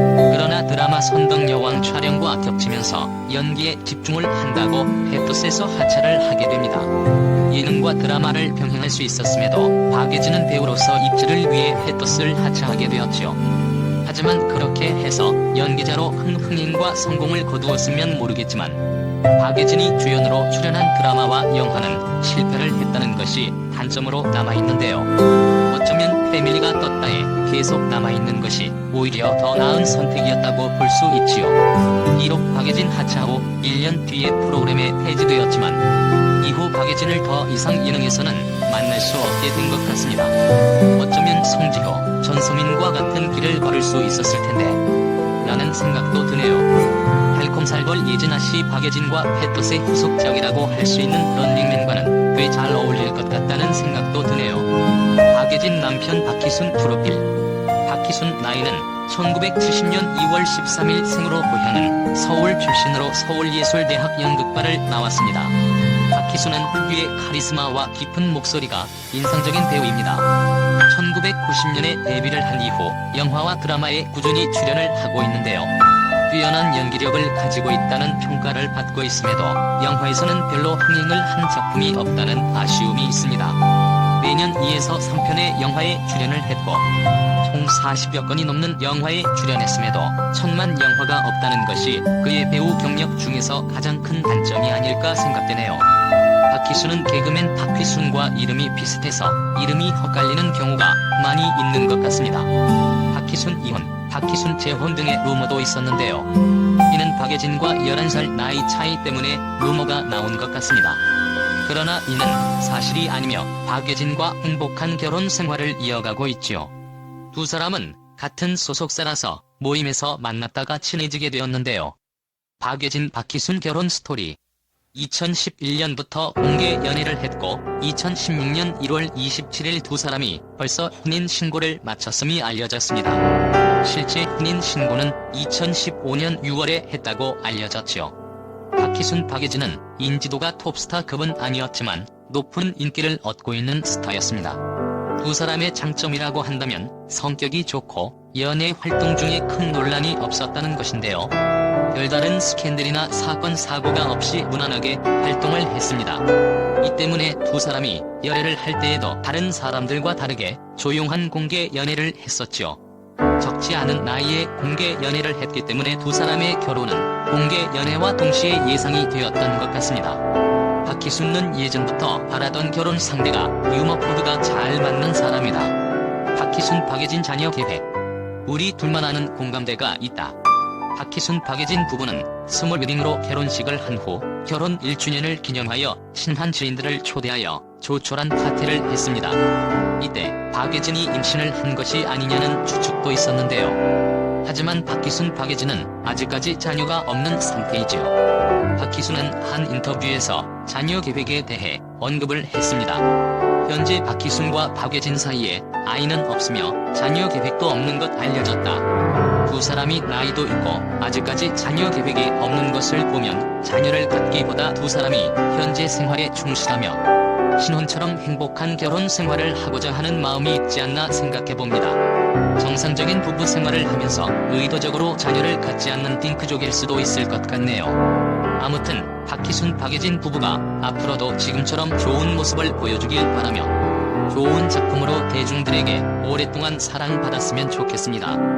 그러나 드라마 선덕여왕 촬영과 겹치면서 연기에 집중을 한다고 페토스에서 하차를 하게 됩니다. 예능과 드라마를 병행할 수 있었음에도 박예진은 배우로서 입지를 위해 페토스를 하차하게 되었지요. 하지만 그렇게 해서 연기자로 큰 흥행과 성공을 거두었으면 모르겠지만 박예진이 주연으로 출연한 드라마와 영화는 실패를 했다는 것이 단점으로 남아있는데요. 어쩌면 패밀리가 떴다에 계속 남아있는 것이 오히려 더 나은 선택이었다고 볼 수 있지요. 비록 박예진 하차 후 1년 뒤에 프로그램에 폐지되었지만 이후 박예진을 더 이상 예능에서는 만날 수 없게 된 것 같습니다. 어쩌면 송지효, 전소민과 같은 길을 걸을 수 있었을 텐데 라는 생각도 드네요. 달콤살벌 예진아 씨 박예진과 페토스의 후속작이라고 할 수 있는 런닝맨과는 꽤 잘 어울릴 것 같다는 생각도 드네요. 박예진 남편 박희순 프로필 박희순 나이는 1970년 2월 13일 생으로 고향은 서울 출신으로 서울예술대학 연극과를 나왔습니다. 박희순은 특유의 카리스마와 깊은 목소리가 인상적인 배우입니다. 1990년에 데뷔를 한 이후 영화와 드라마에 꾸준히 출연을 하고 있는데요. 뛰어난 연기력을 가지고 있다는 평가를 받고 있음에도 영화에서는 별로 흥행을 한 작품이 없다는 아쉬움이 있습니다. 매년 2에서 3편의 영화에 출연을 했고 총 40여 건이 넘는 영화에 출연했음에도 천만 영화가 없다는 것이 그의 배우 경력 중에서 가장 큰 단점이 아닐까 생각되네요. 박희순은 개그맨 박휘순과 이름이 비슷해서 이름이 헛갈리는 경우가 많이 있는 것 같습니다. 박희순 이혼, 박희순 재혼 등의 루머도 있었는데요. 이는 박예진과 11살 나이 차이 때문에 루머가 나온 것 같습니다. 그러나 이는 사실이 아니며 박예진과 행복한 결혼 생활을 이어가고 있지요. 두 사람은 같은 소속사라서 모임에서 만났다가 친해지게 되었는데요. 박예진 박희순 결혼 스토리 2011년부터 공개 연애를 했고 2016년 1월 27일 두 사람이 벌써 혼인 신고를 마쳤음이 알려졌습니다. 실제 혼인 신고는 2015년 6월에 했다고 알려졌지요. 박희순 박예진은 인지도가 톱스타급은 아니었지만 높은 인기를 얻고 있는 스타였습니다. 두 사람의 장점이라고 한다면 성격이 좋고 연애 활동 중에 큰 논란이 없었다는 것인데요. 별다른 스캔들이나 사건 사고가 없이 무난하게 활동을 했습니다. 이 때문에 두 사람이 연애를 할 때에도 다른 사람들과 다르게 조용한 공개 연애를 했었죠. 적지 않은 나이에 공개 연애를 했기 때문에 두 사람의 결혼은 공개 연애와 동시에 예상이 되었던 것 같습니다. 박희순은 예전부터 바라던 결혼 상대가 유머 코드가 잘 맞는 사람이다. 박희순 박예진 자녀 계획. 우리 둘만 아는 공감대가 있다. 박희순 박예진 부부는 스몰 웨딩으로 결혼식을 한 후 결혼 1주년을 기념하여 친한 지인들을 초대하여 조촐한 파티를 했습니다. 이때 박예진이 임신을 한 것이 아니냐는 추측도 있었는데요. 하지만 박희순 박예진은 아직까지 자녀가 없는 상태이지요. 박희순은 한 인터뷰에서 자녀 계획에 대해 언급을 했습니다. 현재 박희순과 박예진 사이에 아이는 없으며 자녀 계획도 없는 것 알려졌다. 두 사람이 나이도 있고 아직까지 자녀 계획이 없는 것을 보면 자녀를 갖기보다 두 사람이 현재 생활에 충실하며 신혼처럼 행복한 결혼 생활을 하고자 하는 마음이 있지 않나 생각해 봅니다. 정상적인 부부 생활을 하면서 의도적으로 자녀를 갖지 않는 딩크족일 수도 있을 것 같네요. 아무튼 박희순 박예진 부부가 앞으로도 지금처럼 좋은 모습을 보여주길 바라며 좋은 작품으로 대중들에게 오랫동안 사랑받았으면 좋겠습니다.